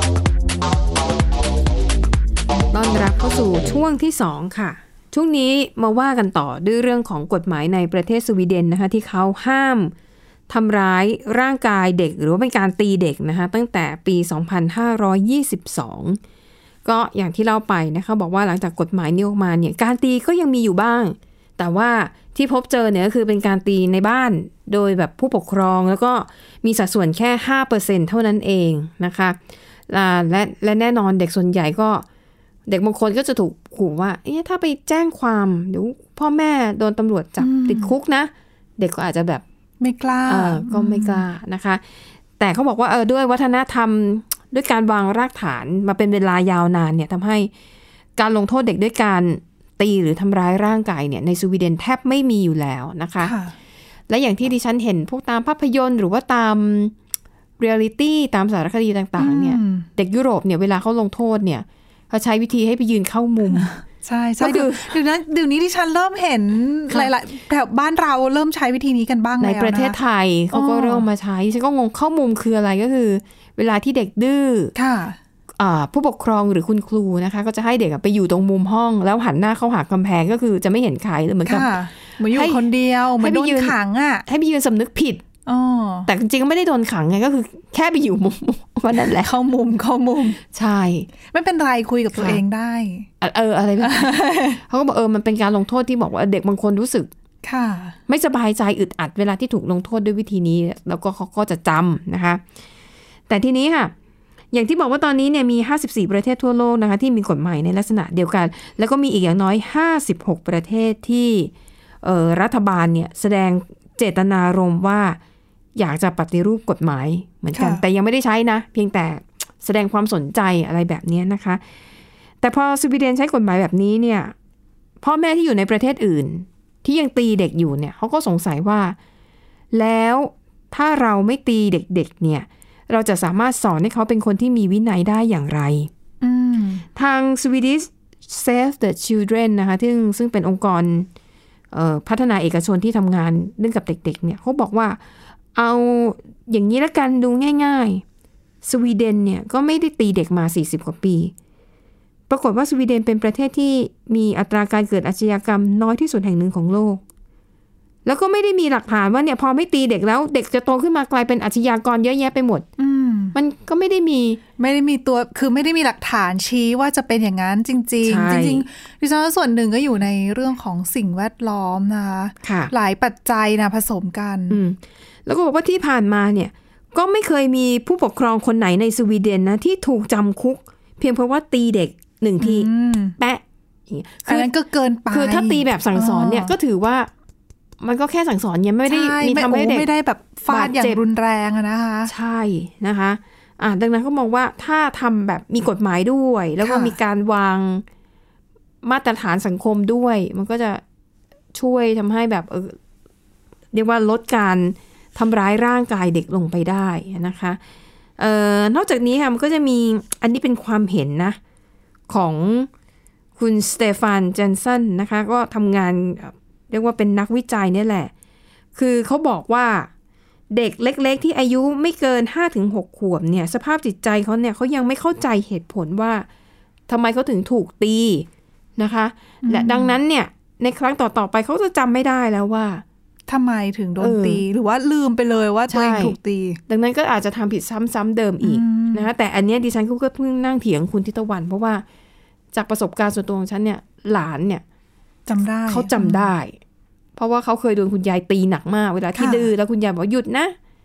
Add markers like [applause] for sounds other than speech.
ต้อนรับเข้าสู่ช่วงที่ 2 ค่ะ ช่วงนี้มาว่ากันต่อด้วยเรื่องของกฎหมายในประเทศสวีเดนนะคะที่เขาห้ามทำร้ายร่างกายเด็กหรือว่าเป็นการตีเด็กนะคะตั้งแต่ปี 2522 ก็อย่างที่เล่าไปนะคะบอกว่าหลังจากกฎหมายนี้ออกมาเนี่ยการตีก็ยังมีอยู่บ้าง แต่ว่าที่พบเจอเนี่ยก็คือเป็นการตีในบ้านโดยแบบผู้ปกครองแล้วก็มีสัดส่วนแค่ 5%เท่านั้นเองนะคะอ่าและและแน่นอนเด็กส่วนใหญ่ก็ เด็กบางคนก็จะถูกขู่ว่า เอ๊ะถ้าไปแจ้งความเดี๋ยวพ่อแม่โดนตำรวจจับติดคุกนะ เด็กก็อาจจะแบบ ไม่กล้า เออก็ไม่กล้านะคะ แต่เขาบอกว่าเออด้วยวัฒนธรรมด้วยการวางรากฐานมาเป็นเวลายาวนานเนี่ยทำให้การลงโทษเด็กด้วยการตีหรือทำร้ายร่างกายเนี่ยในสวีเดนแทบไม่มีอยู่แล้วนะคะ ค่ะ และอย่างที่ดิฉันเห็นพวกตามภาพยนตร์หรือว่าตามเรียลิตี้ตามสารคดีต่างๆเนี่ย อืม เด็กยุโรปเนี่ยเวลาเขาลงโทษเนี่ยเขาใช้วิธีให้ไปยืนเข้ามุม ใช่ใช่ ก็คือเดี๋ยวเดี๋ยวนั้นเดี๋ยวนี้ที่ฉันเริ่มเห็น ค่ะ หลายๆแถวบ้านเราเริ่มใช้วิธีนี้กันบ้าง ใน แล้วนะ ประเทศไทยเขาก็ อ๋อ เริ่มมาใช้ฉันก็งงเข้ามุมคืออะไรก็คือ เวลาที่เด็กดื้อ ค่ะ อ่าผู้ปกครองหรือคุณครูนะคะ ก็จะให้เด็กอะไปอยู่ตรงมุมห้อง แล้วหันหน้าเข้าหากำแพงก็คือจะไม่เห็นใครเหมือนกับ ค่ะเหมือนอยู่ ให้ คนเดียวเหมือน ให้ โด ไป น ยืน ขังอ่ะ ให้ไปยืนสำนึกผิด อ๋อ แต่จริงๆก็ไม่ได้โดนขังไงก็คือ แค่ไปอยู่มุม [laughs] ก็นั่นแหละ เข้ามุมเข้ามุม ใช่ ไม่เป็นไรคุยกับตัวเองได้ อะเอออะไรแบบ [laughs] นั้นเขาก็บอกเออมันเป็นการลงโทษที่บอกว่าเด็กบางคนรู้สึก ค่ะ ไม่สบายใจอึดอัดเวลาที่ถูกลงโทษด้วยวิธีนี้ แล้วก็เขาก็จะจำนะคะ แต่ทีนี้ค่ะ อย่างที่บอกว่าตอนนี้เนี่ยมี 54 ประเทศทั่วโลกนะคะ ที่มีกฎหมายในลักษณะเดียวกัน แล้วก็มีอีกอย่างน้อย 56 ประเทศที่เอ่อรัฐบาลเนี่ยแสดงเจตนารมณ์ว่าอยากจะปฏิรูปกฎหมายเหมือนกัน ค่ะ แต่ยังไม่ได้ใช้นะ เพียงแต่แสดงความสนใจอะไรแบบเนี้ยนะคะ แต่พอสวีเดนใช้กฎหมายแบบนี้เนี่ยพ่อแม่ที่อยู่ในประเทศอื่น ที่ยังตีเด็กอยู่เนี่ยเขาก็สงสัยว่า แล้วถ้าเราไม่ตีเด็กๆเนี่ย เราจะสามารถสอนให้เขาเป็นคนที่มีวินัยได้อย่างไร อืม ทาง Swedish Save the Children นะคะซึ่งซึ่งเป็นองค์กรเอ่อพัฒนาเอกชนที่ทำงานเรื่องกับเด็กๆเนี่ยเขาบอกว่าเอาอย่างนี้ละกันดูง่ายๆ สวีเดนเนี่ยก็ไม่ได้ตีเด็กมา 40 กว่าปี ปรากฏว่าสวีเดนเป็นประเทศที่มีอัตราการเกิดอาชญากรรมน้อยที่สุดแห่งหนึ่งของโลก แล้วก็ไม่ได้มีหลักฐานว่าเนี่ยพอไม่ตีเด็กแล้วเด็กจะโตขึ้นมากลายเป็นอาชญากรเยอะแยะไปหมด อืม มันก็ไม่ได้มี ไม่ได้มีตัวคือไม่ได้มีหลักฐานชี้ว่าจะเป็นอย่างนั้นจริง ใช่ ๆ จริงๆดิฉันว่าส่วนหนึ่งก็อยู่ในเรื่องของสิ่งแวดล้อมนะคะ ค่ะ หลายปัจจัยนะผสมกัน อืมแล้วก็บอกว่าที่ผ่านมาเนี่ย ก็ไม่เคยมีผู้ปกครองคนไหนในสวีเดนนะ ที่ถูกจำคุก เพียงเพราะว่าตีเด็กหนึ่งที อืม แปะอย่างเงี้ย อันนั้นก็เกินไป คือถ้าตีแบบสั่งสอนเนี่ยก็ถือว่า มันก็แค่สั่งสอนเนี่ยไม่ได้ ใช่ มีทำให้ โอ้ เด็ก ไม่ได้แบบฟาดอย่าบาดงเจ็บ รุนแรงอะนะคะ ใช่นะคะอ่ะดังนั้นก็มองว่าถ้าทำแบบมีกฎหมายด้วย แล้วก็ ค่ะ มีการวางมาตรฐานสังคมด้วย มันก็จะช่วยทำให้แบบเออเรียกว่าลดการทำร้ายร่างกายเด็กลงไปได้นะคะเอ่อนอกจากนี้ค่ะมันก็จะมีอันนี้เป็นความเห็นนะ ของคุณสเตฟานเจนสันนะคะ ก็ทำงานเอ่อเรียกว่าเป็นนักวิจัยเนี่ยแหละ คือเขาบอกว่าเด็กเล็ก ๆ ที่อายุไม่เกิน 5-6 ขวบเนี่ย สภาพจิตใจเขาเนี่ยเขายังไม่เข้าใจเหตุผลว่าทำไมเขาถึงถูกตีนะคะ และดังนั้นเนี่ย ในครั้งต่อ ๆ ไปเขาจะจำไม่ได้แล้วว่า ทำไมถึงโดน เออ ตี หรือว่าลืมไปเลยว่าตัวเอง ใช่ ถูกตี ดังนั้นก็อาจจะทำผิดซ้ำๆเดิมอีก อืม นะคะแต่อันเนี้ยดิฉันก็เพิ่งนั่งเถียงคุณทิตวัน เพราะว่าจากประสบการณ์ส่วนตัวของฉันเนี่ยหลานเนี่ย จำได้ เขาจำได้ เพราะว่าเขาเคยโดนคุณยายตีหนักมาก เวลาที่ดื้อแล้วคุณยายบอกว่าหยุดนะ